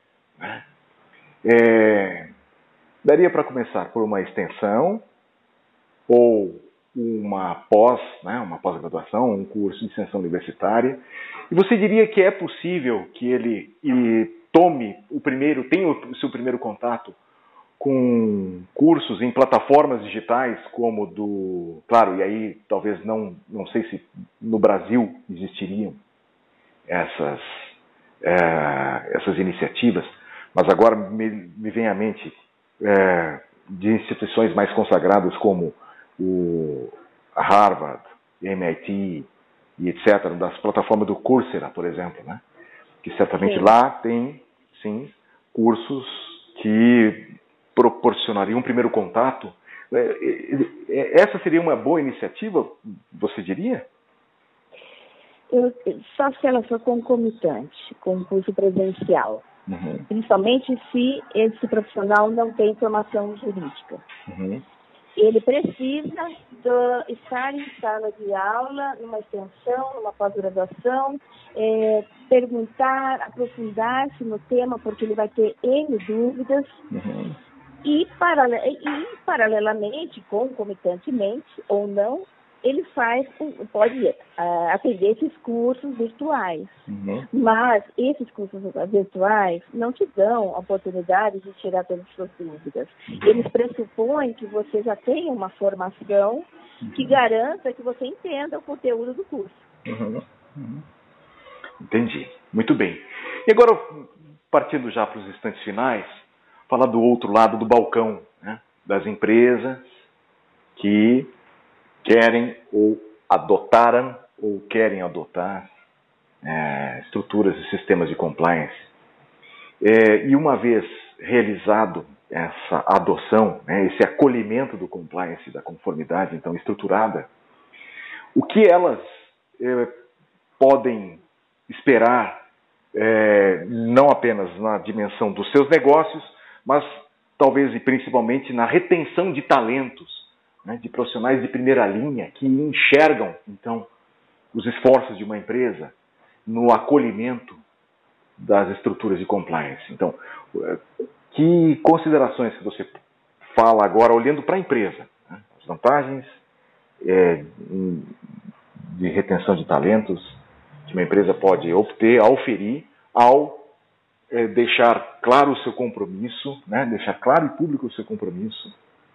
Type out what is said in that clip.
Né? É, daria para começar por uma extensão ou uma pós, né, uma pós-graduação, um curso de extensão universitária. E você diria que é possível que ele, ele tome o primeiro, tenha o seu primeiro contato com cursos em plataformas digitais como do, claro, e aí talvez não, não sei se no Brasil existiriam essas é, essas iniciativas, mas agora me, me vem à mente é, de instituições mais consagradas como o Harvard, MIT e etc, das plataformas do Coursera, por exemplo, né? Que certamente sim. lá tem, sim, cursos que proporcionariam um primeiro contato. É, é, é, essa seria uma boa iniciativa, você diria? Eu, só se ela for concomitante com o curso presencial. Uhum. Principalmente se esse profissional não tem formação jurídica. Uhum ele precisa do, estar em sala de aula, numa extensão, numa pós-graduação, é, perguntar, aprofundar-se no tema, porque ele vai ter N dúvidas. Uhum. E, paralel, e, paralelamente, concomitantemente ou não, ele faz, pode uh, atender esses cursos virtuais. Uhum. Mas esses cursos virtuais não te dão a oportunidade de tirar todas as suas dúvidas. Uhum. Eles pressupõem que você já tenha uma formação que uhum. garanta que você entenda o conteúdo do curso. Uhum. uhum. Entendi. Muito bem. E agora, partindo já para os instantes finais, falar do outro lado do balcão, né? das empresas que querem ou adotaram ou querem adotar é, estruturas e sistemas de compliance. É, e uma vez realizado essa adoção, né, esse acolhimento do compliance, da conformidade então estruturada, o que elas é, podem esperar, é, não apenas na dimensão dos seus negócios, mas talvez e principalmente na retenção de talentos né, de profissionais de primeira linha que enxergam, então, os esforços de uma empresa no acolhimento das estruturas de compliance. Então, eh, que considerações que você fala agora olhando para a empresa? Né? As vantagens é, de retenção de talentos que uma empresa pode obter, auferir, ao é, deixar claro o seu compromisso, né? deixar claro e público o seu compromisso